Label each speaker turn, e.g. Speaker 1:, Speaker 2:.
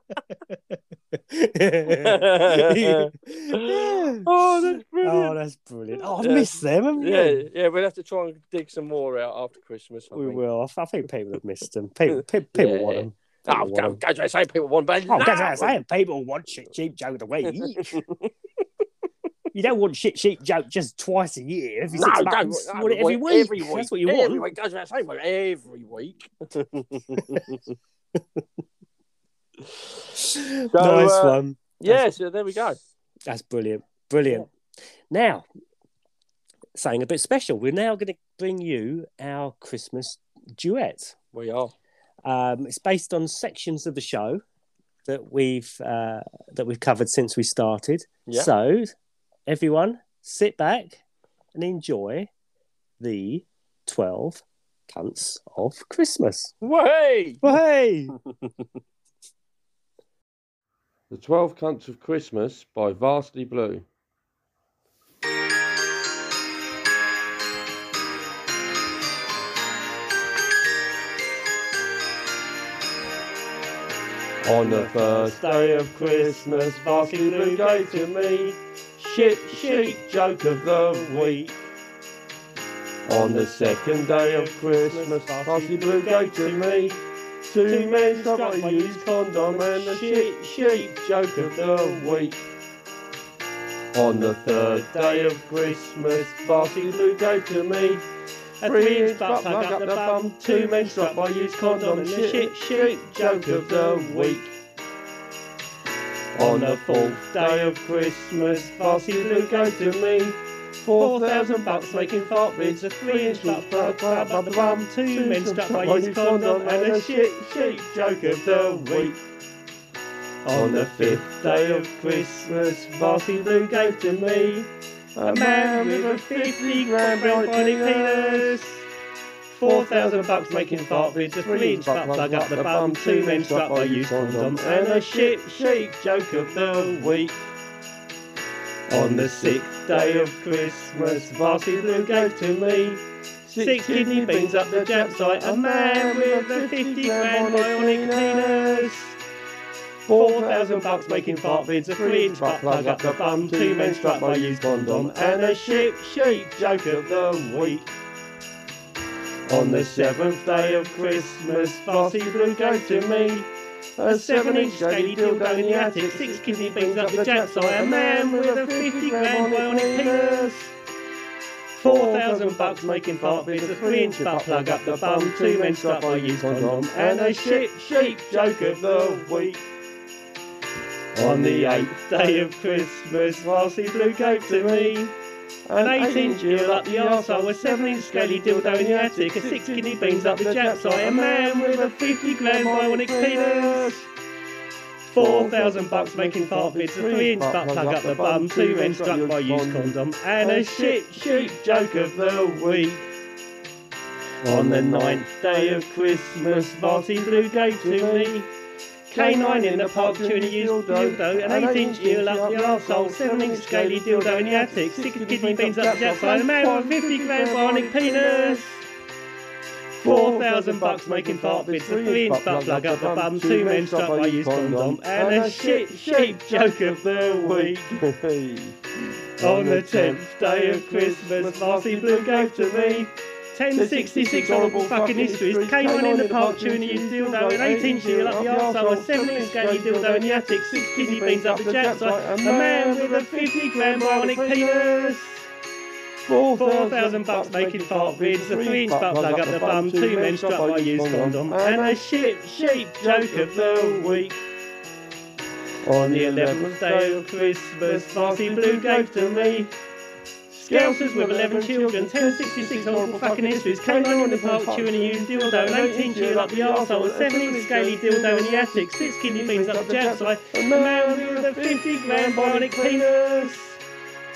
Speaker 1: Oh, that's
Speaker 2: Oh,
Speaker 1: brilliant.
Speaker 2: that's brilliant. Oh, I've
Speaker 1: Yeah.
Speaker 2: missed them, haven't we?
Speaker 1: yeah, yeah, we'll have to try and dig some more out after Christmas. I
Speaker 2: We
Speaker 1: think.
Speaker 2: will. I th- I think people have missed them. People, pe- people
Speaker 1: Yeah.
Speaker 2: want them.
Speaker 1: Oh, go, go, to Ah, say people want, but
Speaker 2: Oh,
Speaker 1: no.
Speaker 2: that's what I'm saying. People want shit sheep joke of the week. you don't want shit sheep joke just twice a year. Every
Speaker 1: No,
Speaker 2: six
Speaker 1: don't-
Speaker 2: months.
Speaker 1: no,
Speaker 2: You want it every week.
Speaker 1: Every week.
Speaker 2: That's what you want.
Speaker 1: every Week, goes without saying, but every week.
Speaker 2: nice
Speaker 1: uh,
Speaker 2: one.
Speaker 1: Yeah, so there we go.
Speaker 2: That's brilliant. Brilliant. Now, something a bit special. We're now going to bring you our Christmas duet.
Speaker 1: We are.
Speaker 2: Um, it's based on sections of the show that we've uh, that we've covered since we started.
Speaker 1: Yeah.
Speaker 2: So, everyone, sit back and enjoy the twelve cunts of Christmas.
Speaker 1: Way!
Speaker 2: Hey,
Speaker 3: The Twelve Cunts of Christmas by Vastly Blue. On the first day of Christmas, Vastly Blue gave to me Shit Sheet Joke of the Week. On the second day of Christmas, Vastly Blue gave to me Two men struck by used condom and the shit sheep joke of the week. On the third day of Christmas, Varsity Blue gave to me.
Speaker 2: A
Speaker 3: Three inch butt plug up the bum, two men struck by used condom and the shit sheep joke of the week. On the fourth day of Christmas, Varsity Blue gave to me. Four thousand bucks making fart bids, a three inch butt plug up the bum,
Speaker 2: two men struck by
Speaker 3: his
Speaker 2: used condom and a shit
Speaker 3: shit sheep joke of the week. On the fifth day of Christmas, Varsity Blue gave to me a man with a 50 grand bright penny penis. 4,000 bucks making fart bids, a three inch butt plug up the bum, two men struck by used condom, and a shit sheep joke of the week. On the sixth day of Christmas, Varsity Blue gave to me Six kidney beans up the jab site, a man with a 50 grand bionic penis. 4,000 bucks making fart bids, a three inch butt plug up the bum, two men struck by used condom, and a shit sheep joke of the week. On the seventh day of Christmas, Bossy Blue gave to me a seven inch scaly dildo in the attic, six kidney beans up the jack side, a man with a 50 grand bionic penis. 4,000 bucks making fart bits, a 3 inch butt plug up the bum, two men stuck by used condom, and a shit sheep joke of the week. On the eighth day of Christmas, Bossy Blue gave to me an 18 drill up the arsehole, a 7 inch scaly dildo in the attic, a 6 guinea beans up the jack site, a man with a 50 grand bionic penis. 4,000 bucks making fart bits, a 3 inch butt plug up the bum, 2 men struck by used condom, and a shit sheep joke of the week. On the ninth day of Christmas, Varty Blue gave to me. K9 in the pod, two in a used dildo, an 8 inch eel up the arsehole, 7 inch scaly dildo in the attic, 6 kidney beans up the outside, a man with a 50 grand bionic penis. 4,000 bucks making fart bits, a 3 inch butt plug up the bum, 2 men struck by used condom, and a shit sheep joke of the week. On the 10th day of Christmas, Marcy Blue gave to me. 1066 horrible fucking histories, K1 in the park chewing a dildo, an 18 shield up the arsehole, a 7 inch scaly dildo in the attic, 6 kidney beans up the jack side, a man with a 50 gram bionic penis. 4,000 bucks making fart bids, a 3 inch butt plug up the bum, 2 men struck by used condom, and a shit sheep joke of the week. On the 11th day of Christmas, Marcy Blue gave to me. Scousers with 11 children, 1066 horrible fucking histories, K9 in the park chewing a used dildo, an 18 chew up the arsehole, a 7 inch scaly dildo in the attic, 6 kidney beans up the jack side, a man with a 50 grand bionic penis.